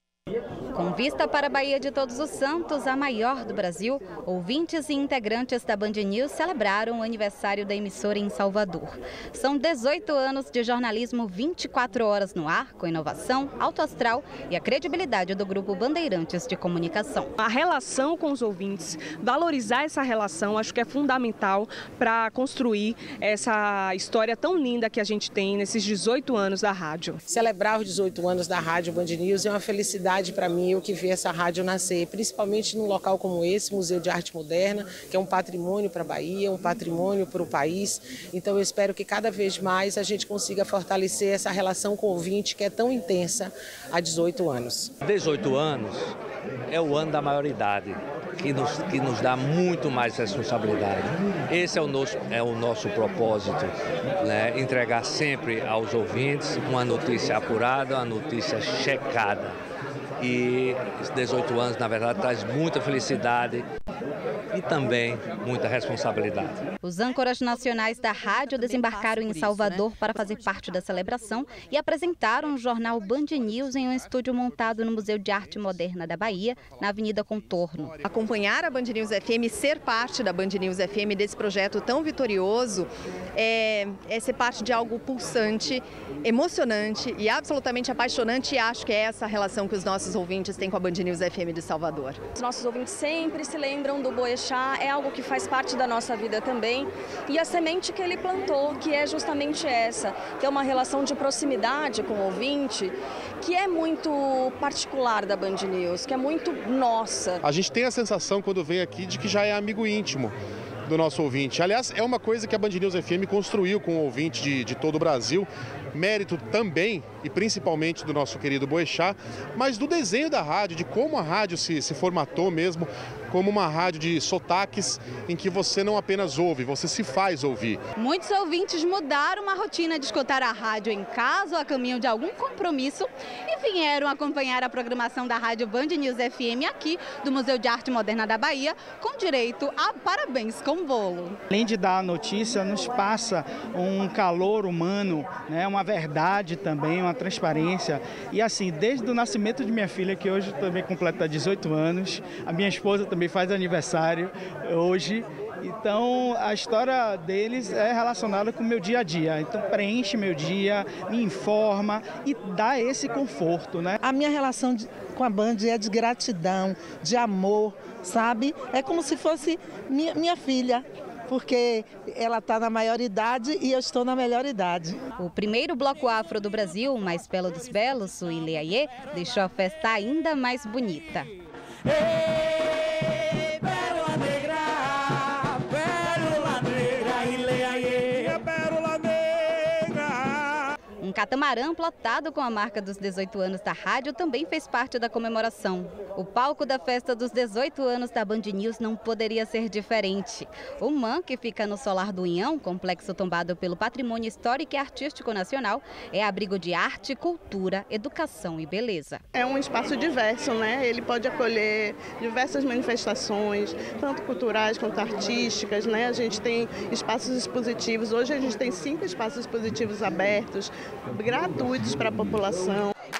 Com vista para a Bahia de Todos os Santos, a maior do Brasil, ouvintes e integrantes da Band News celebraram o aniversário da emissora em Salvador. São 18 anos de jornalismo 24 horas no ar, com inovação, alto astral e a credibilidade do grupo Bandeirantes de Comunicação. A relação com os ouvintes, valorizar essa relação, acho que é fundamental para construir essa história tão linda que a gente tem nesses 18 anos da rádio. Celebrar os 18 anos da rádio Band News é uma felicidade para mim eu que vi essa rádio nascer, principalmente num local como esse, Museu de Arte Moderna, que é um patrimônio para a Bahia, um patrimônio para o país. Então eu espero que cada vez mais a gente consiga fortalecer essa relação com o ouvinte que é tão intensa há 18 anos. 18 anos é o ano da maioridade. Que nos, que nos dá muito mais responsabilidade. Esse é o nosso, é o nosso propósito, né? entregar sempre aos ouvintes uma notícia apurada, uma notícia checada e 18 anos, na verdade, traz muita felicidade e também muita responsabilidade. Os âncoras nacionais da rádio desembarcaram em Salvador para fazer parte da celebração e apresentaram o jornal Band News em um estúdio montado no Museu de Arte Moderna da Bahia, na Avenida Contorno. Acompanhar a Band News FM, ser parte da Band News FM desse projeto tão vitorioso, é, é ser parte de algo pulsante, emocionante e absolutamente apaixonante e acho que é essa relação que os nossos ouvintes têm com a Band News FM de Salvador. Os nossos ouvintes sempre se lembram do Boechat, é algo que faz parte da nossa vida também. E a semente que ele plantou, que é justamente essa, que é uma relação de proximidade com o ouvinte, que é muito particular da Band News, que é muito nossa. A gente tem a sensação quando vem aqui de que já é amigo íntimo do nosso ouvinte. Aliás, é uma coisa que a Band News FM construiu com o ouvinte de, de todo o Brasil, mérito também e principalmente do nosso querido Boechat, mas do desenho da rádio, de como a rádio se, se formatou mesmo como uma rádio de sotaques em que você não apenas ouve, você se faz ouvir. Muitos ouvintes mudaram a rotina de escutar a rádio em casa ou a caminho de algum compromisso e vieram acompanhar a programação da Rádio Band News FM aqui do Museu de Arte Moderna da Bahia, com direito a parabéns com bolo. Além de dar a notícia, nos passa um calor humano, né, uma verdade também, uma transparência. E assim, desde o nascimento de minha filha, que hoje também completa 18 anos, a minha esposa também faz aniversário hoje. Então, a história deles é relacionada com o meu dia a dia. Então, preenche meu dia, me informa e dá esse conforto, né? A minha relação com a Band é de gratidão, de amor, sabe? É como se fosse minha, minha filha porque ela está na maior idade e eu estou na melhor idade. O primeiro bloco afro do Brasil, Mais Belo dos Belos, o Ileaie, deixou a festa ainda mais bonita. Catamarã plotado com a marca dos 18 anos da rádio também fez parte da comemoração. O palco da festa dos 18 anos da Band News não poderia ser diferente. O MAN, que fica no Solar do Inhão, complexo tombado pelo Patrimônio Histórico e Artístico Nacional, é abrigo de arte, cultura, educação e beleza. É um espaço diverso, né? Ele pode acolher diversas manifestações, tanto culturais quanto artísticas, né? A gente tem espaços expositivos. Hoje a gente tem cinco espaços expositivos abertos gratuitos para a população.